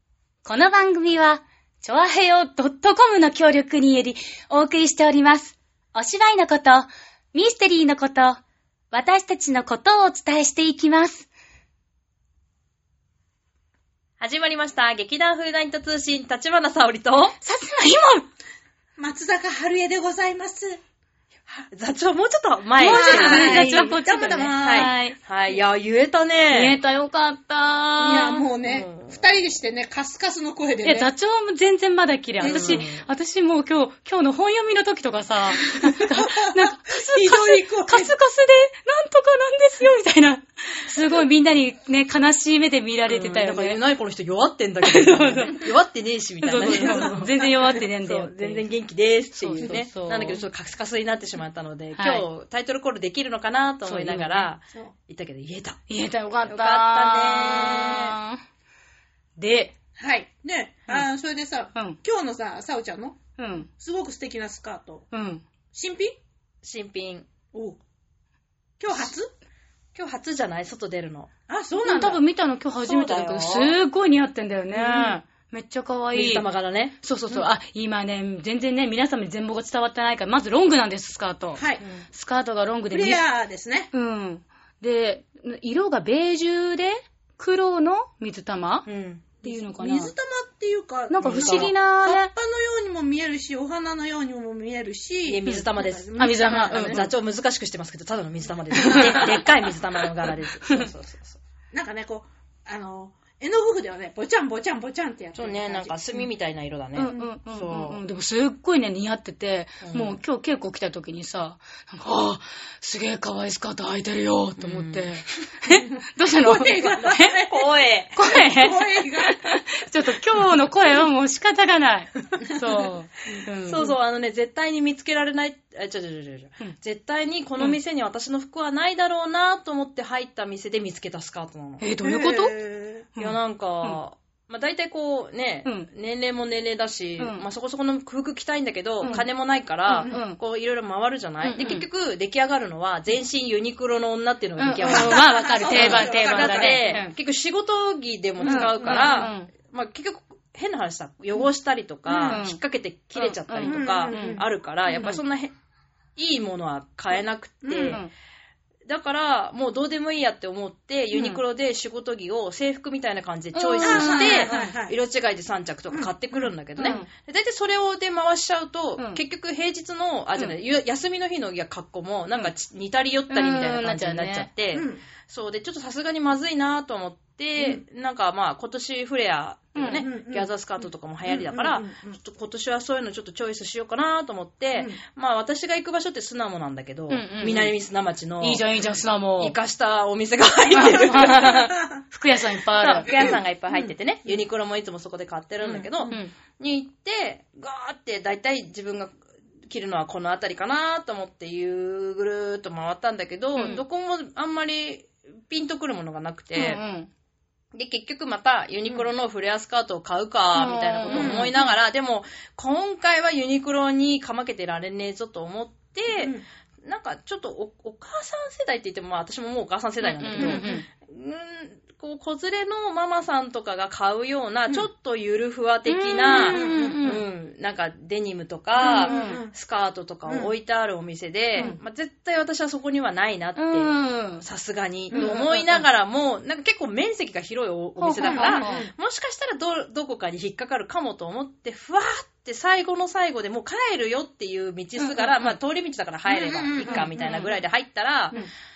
この番組は、チョアヘヨ .com の協力によりお送りしております。お芝居のこと、ミステリーのこと、私たちのことをお伝えしていきます。始まりました。劇団フーダニット通信、立花沙織と、さつまいも松坂春江でございます。座長もうちょっと前。もうちょっとはい前座長もうちょっとたまたね。まはい。はい。いや、言えたね。言えたよかったいや、もうねう、ん二人でしてね、カスカスの声でいや、座ね。長も全然まだ綺麗。うん私、私もう今日、今日の本読みの時とかさ、なんか、なんかカスひどい声カス、カスカスで、なんとかなんですよ、みたいな。すごいみんなにね、悲しい目で見られてたようんなんか言えね。ないこの人弱ってんだけど。弱ってねえし、みたいそうなそうね。そう全然弱ってねえんだそよっうていう。全然元気ですっていそうねうそうそうなんだけどちょっとカスカスになってしまったので、はい今日タイトルコールできるのかなと思いながらそう言ったけど言えた言えたよかった。よっかたね。で、はい。ね、あーそれでさ、うん今日のさ、さおちゃんの、うん、すごく素敵なスカート。うん。新品新品おう今日初今日初じゃない外出るのあ、そうなんだ。多分見たの今日初めてだけど、すそうだよごい似合ってんだよね。めっちゃ可愛い。水玉柄ねそうそうそう。あ、今ね、全然ね、皆様に全貌が伝わってないから、まずロングなんです、スカート。はい。スカートがロングクで、レアですね。うん。で、色がベージュで、黒の水玉っうんていうのかな。水玉っていうか、なんか不思議な葉っね。ぱのようにも見えるし、お花のようにも見えるいえし、水玉ですあ、水玉。あうのん。座長難しくしてますけど、ただの水 玉です。ででっかい水玉の柄です。そうそうそうそう。なんかね、こう、あの、絵の具筆ではね、ぼちゃんぼちゃんぼちゃんってやってそうるね、な感んじか墨みたいな色だね。うん うんうんうんうそん。うでもすっごいね、似合ってて、うんもう今日稽古来た時にさ、なんか、ああ、すげえ可愛いスカート履いてるよ、と思って。うんえ どうしたの声がえ声声声が。ちょっと今日の声はもう仕方がない。そう。んそうそう、あのね、絶対に見つけられない、え、ちょちょちょちょちょうん絶対にこの店に私の服はないだろうなと思って入った店で見つけたスカートなの。えー、どういうこと、えうんいや、なんか、まあ大体こうね、うん年齢も年齢だし、うんまあそこそこの服着たいんだけど、うん金もないから、うんこういろいろ回るじゃない、うんで、うん結局出来上がるのは全身ユニクロの女っていうのが出来上がる。うんうんまあわかる。定番、うん定番だだっねて。、結局仕事着でも使うから、うんうんうんまあ結局、変な話さ、汚したりとうんか、引っ掛けて切れちゃったりとかうんうんうんう、んあるから、やっぱりそんなへ、いいものは買えなくて、だから、もうどうでもいいやって思って、ユニクロで仕事着を制服みたいな感じでチョイスうんはいはいしはて、い色違いで3着とか買ってくるんだけどねうん。で大体それをで回しちゃうとうん、結局平日の、あ、じゃない、ゆ休みの日のいや格好も、なんかち似たり寄ったりみたいな感じになっちゃって、うんそうで、ちょっとさすがにまずいなと思って、なんかまあ今年フレアのね、うんうんうんギャザースカートとかも流行りだから、うんうんうんうんちょっと今年はそういうのちょっとチョイスしようかなと思って、まあ私が行く場所って砂もなんだけど、んうんうん南砂町の、いいじゃん、いいじゃん、砂も生。かしたお店が入ってる。 服屋さんいっぱいそある。う服屋さんがいっぱい入っててね、 ユニクロもいつもそこで買ってるんだけど、うんうんに行って、ガーって大体自分が着るのはこの辺りかなと思ってゆぐるーっと回ったんだけど、うんどこもあんまりピンとくるものがなくて、うんで、結局またユニクロのフレアスカートを買うか、みたいなことを思いながら、でも、今回はユニクロにかまけてられねえぞと思って、なんかちょっとおお母さん世代って言っても、まあ私ももうお母さん世代なんだけど、ううんんうんうんこう、子連れのママさんとかが買うような、ちょっとゆるふわ的うな、んうんううんうんん、なんかデニムとか、うんスカートとかを置いてあるお店で、うんまあ、絶対私はそこにはないなって、うんさすがに、うんと思いながらも、なんか結構面積が広いおお店だかほうほうほら、もしかしたらど、どこかに引っかかるかもと思って、ふわーって最後の最後でもう帰るよっていう道すがら、まあ通り道だから入ればいいかみたいなぐらいで入ったら、